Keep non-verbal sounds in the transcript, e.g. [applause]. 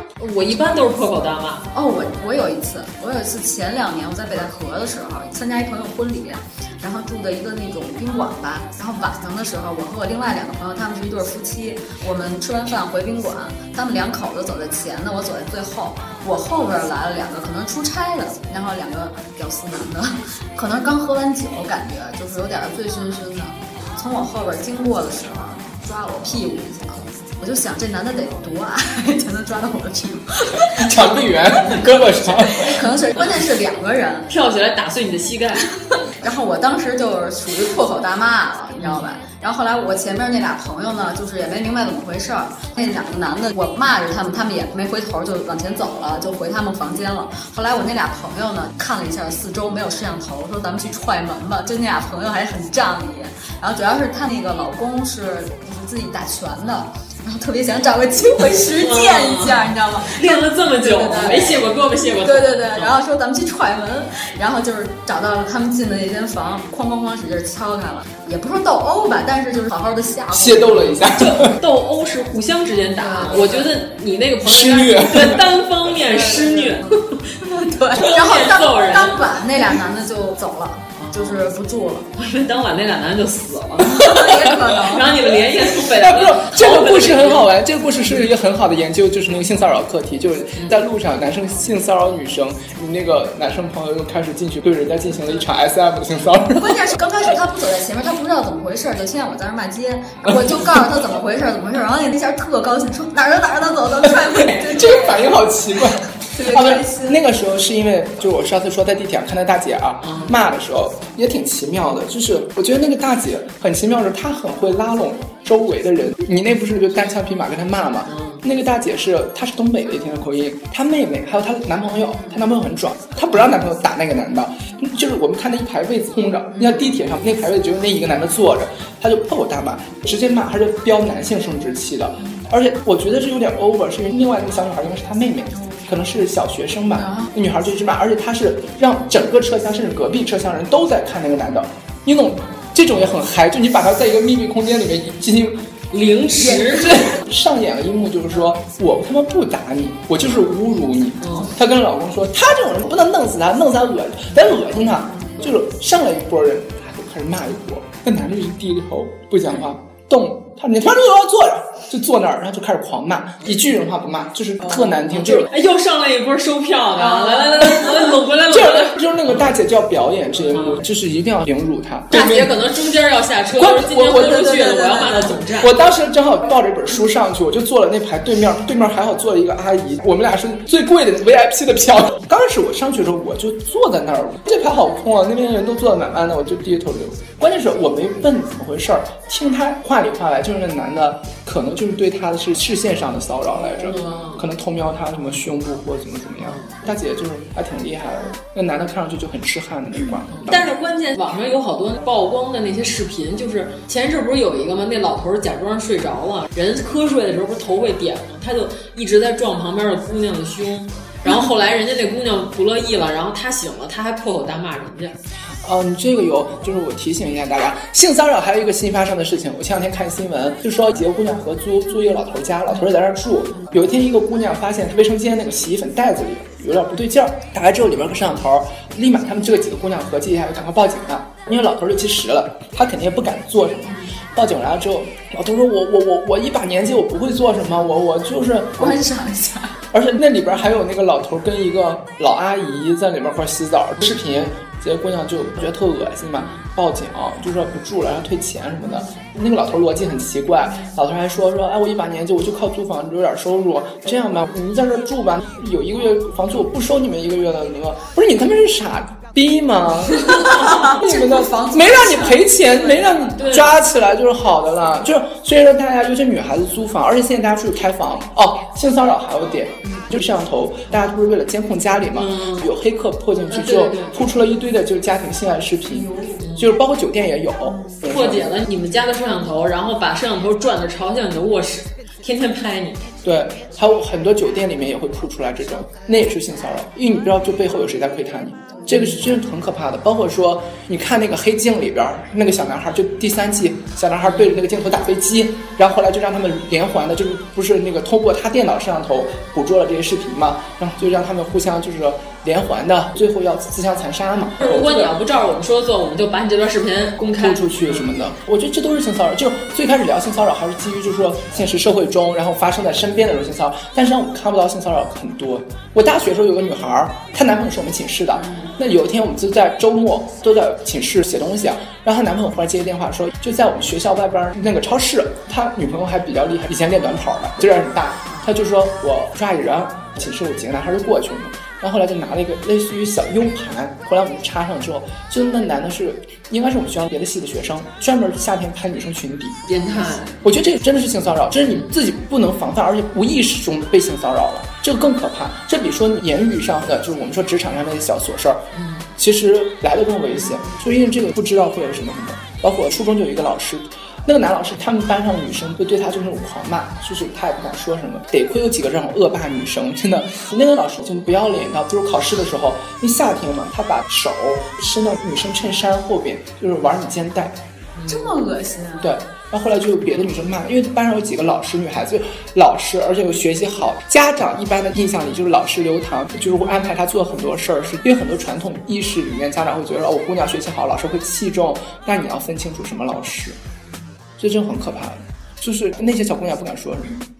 我一般都是破口大骂。哦，我我有一次，我有一次前两年我在北戴河的时候参加一朋友婚礼，然后住的一个那种宾馆吧，然后晚上的时候，我和我另外两个朋友，他们是一对夫妻，我们吃完饭回宾馆，他们两口子走在前的，我走在最后，我后边来了两个可能出差的，然后两个屌丝男的，可能刚喝完酒，感觉就是有点醉醺醺的。从我后边经过的时候，抓我屁股一下，我就想这男的得有多矮才能抓到我的屁股？长臂猿，胳膊长，可能是关键是两个人跳起来打碎你的膝盖，然后我当时就是属于破口大骂了，你知道吧？然后后来我前面那俩朋友呢，就是也没明白怎么回事儿，那两个男的我骂着他们，他们也没回头就往前走了，就回他们房间了。后来我那俩朋友呢看了一下四周没有摄像头，说咱们去踹门吧。就那俩朋友还很仗义，然后主要是她那个老公是就是自己打拳的。然后特别想找个机会 [laughs] 实践一下，你知道吗？练了这么 [laughs] 久，没卸过胳膊，卸过对对对，然后说咱们去踹门，然后就是找到了他们进的那间房，哐哐哐使劲敲开了，也不是斗殴吧，但是就是好好的吓唬，械斗了一下。就斗殴是互相之间打，啊我觉得你那个朋友施虐，对单方面施虐， [laughs] 对，然后当当晚那俩男的就走了。就是不住了，当晚那俩男的就死 [laughs] 了，也可能。然后你们连夜从北不是 [laughs] 这个故事很好 [laughs] 玩，这个故事是一个很好的研究，就是那个性骚扰课题，就是在路上男生性骚扰女生，你那个男生朋友又开始进去对人家进行了一场 S M 的性骚扰。关键是刚开始他不走在前面，他不知道怎么回事，就先让我在那骂街，我就告诉他怎么回事，怎么回事，然后那下特高兴，说哪儿的哪儿的走，咱们踹回 [laughs] 这个反应好奇怪。特别开心、啊。那个时候是因为，就是我上次说在地铁上看到大姐啊、嗯、骂的时候，也挺奇妙的。就是我觉得那个大姐很奇妙的，她很会拉拢周围的人。你那不是就单枪匹马跟她骂吗？嗯、那个大姐是她是东北的，听的口音。她妹妹还有她男朋友，她男朋友很壮，她不让男朋友打那个男的。就是我们看那一排位子空着，你像地铁上那排位只有那一个男的坐着，她就破口大骂，直接骂，她就飙男性生殖器了。而且我觉得这有点 over，是因为另外那个小女孩应该是她妹妹。可能是小学生吧，那女孩就一直骂，而且她是让整个车厢，甚至隔壁车厢人都在看那个男的，你懂？这种也很嗨，就你把他在一个秘密空间里面进行 [coughs] 凌迟，对，上演了一幕，就是说我他妈不打你，我就是侮辱你。她、嗯、跟老公说，她这种人不能弄死他，弄死他恶心，咱恶心他。就是上来一波人，他就开始骂一波，那男的一低着头不讲话，动。他你他妈就坐着，就坐那儿，然后就开始狂骂，一句人话不骂，就是特难听，嗯就是啊哎，又上来一波收票的，来来来来，拢回来， [laughs] 就是就是那个大姐就要表演这一幕，就是一定要凌辱她。大姐可啊能中间要下车，我我我出去了，我要骂到总站。我当时正好抱着一本书上去，我就坐了那排对面，对面还好坐了一个阿姨，我们俩是最贵的 VIP 的票。刚开始我上去的时候，我就坐在那儿，这排好空啊，那边人都坐的满满的，我就低着头流。关键是我没问怎么回事儿，听他话里话外。就是那男的，可能就是对她是视线上的骚扰来着，可能偷瞄她什么胸部或怎么怎么样。大姐就是还挺厉害的，那男的看上去就很痴汉的那款。但是关键网上有好多曝光的那些视频，就是前一阵不是有一个吗？那老头假装睡着了，人瞌睡的时候不是头被点吗？他就一直在撞旁边的姑娘的胸。然后后来人家那姑娘不乐意了，然后他醒了，他还破口大骂人家。哦，你这个有，就是我提醒一下大家，性骚扰还有一个新发生的事情。我前两天看新闻，就说几个姑娘合租租一个老头家，老头在那儿住。有一天，一个姑娘发现卫生间那个洗衣粉袋子里有点不对劲儿，打开之后里边个摄像头，立马他们这几个姑娘合计一下，就赶快报警了。因为老头六七十了，他肯定也不敢做什么。报警来了之后，老头说我：“我我我我一把年纪，我不会做什么，我我就是观赏一下。”而且那里边还有那个老头跟一个老阿姨在里面块洗澡视频。结果姑娘就觉得特恶心嘛，报警就说不住了，让退钱什么的。那个老头逻辑很奇怪，老头还说说，哎，我一把年纪，我就靠租房有点收入，这样吧，你们在这住吧，有一个月房租我不收你们一个月的那个。不是你他妈是傻逼吗？你们的房没让你赔钱，没让你抓起来就是好的了。就是所以说大家，尤其女孩子租房，而且现在大家出去开房哦，性骚扰还有点。就摄像头，大家都是为了监控家里嘛，有黑客破进去之后啊嗯对对对，嗯吐出了一堆的就是家庭性爱视频，就是包括酒店也有。破解了你们家的摄像头，然后把摄像头转的朝向你的卧室，天天拍你。对，还有很多酒店里面也会吐出来这种，那也是性骚扰，因为你不知道这背后有谁在窥探你，这个是真的很可怕的。包括说，你看那个《黑镜》里边儿那个小男孩儿，就第三季小男孩儿对着那个镜头打飞机，然后后来就让他们连环的，就是不是那个通过他电脑摄像头捕捉了这些视频嘛，然后就让他们互相就是连环的，最后要自相残杀嘛。如果你要不照着我们说的做，我们就把你这段视频公开推出去什么的，我觉得这都是性骚扰。就是最开始聊性骚扰，还是基于就是说现实社会中，然后发生在身边的这种性骚扰。但是让我们看不到性骚扰很多。我大学的时候有个女孩儿，她男朋友是我们寝室的。那有一天我们就在周末都在寝室写东西啊，然后她男朋友忽然接个电话说，就在我们学校外边儿那个超市，他女朋友还比较厉害，以前练短跑的，劲儿很大。他就说我抓一人，寝室有几个男孩就过去了嘛。然后后来就拿了一个类似于小 U 盘，后来我们插上之后，就那男的是应该是我们学校别的系的学生，专门夏天拍女生裙底，变态。我觉得这真的是性骚扰，这是你自己不能防范，而且无意识中被性骚扰了，这个更可怕。这比说言语上的，就是我们说职场上那些小琐事儿，其实来的更危险，就因为这个不知道会有什么什么。包括初中就有一个老师，那个男老师，他们班上的女生就对他就是那种狂骂，就是他也不敢说什么。得亏有几个这种恶霸女生，真的，那个老师就不要脸到，就是考试的时候，因为夏天嘛，他把手伸到女生衬衫后边，就是玩你肩带，这么恶心啊！对，然后后来就有别的女生骂，因为班上有几个老师，女孩子老师，而且有学习好。家长一般的印象里就是老师留堂，就是会安排她做很多事儿，是因为很多传统意识里面，家长会觉得哦，我姑娘学习好，老师会器重，但你要分清楚什么老师，这真很可怕的。就是那些小姑娘不敢说什么，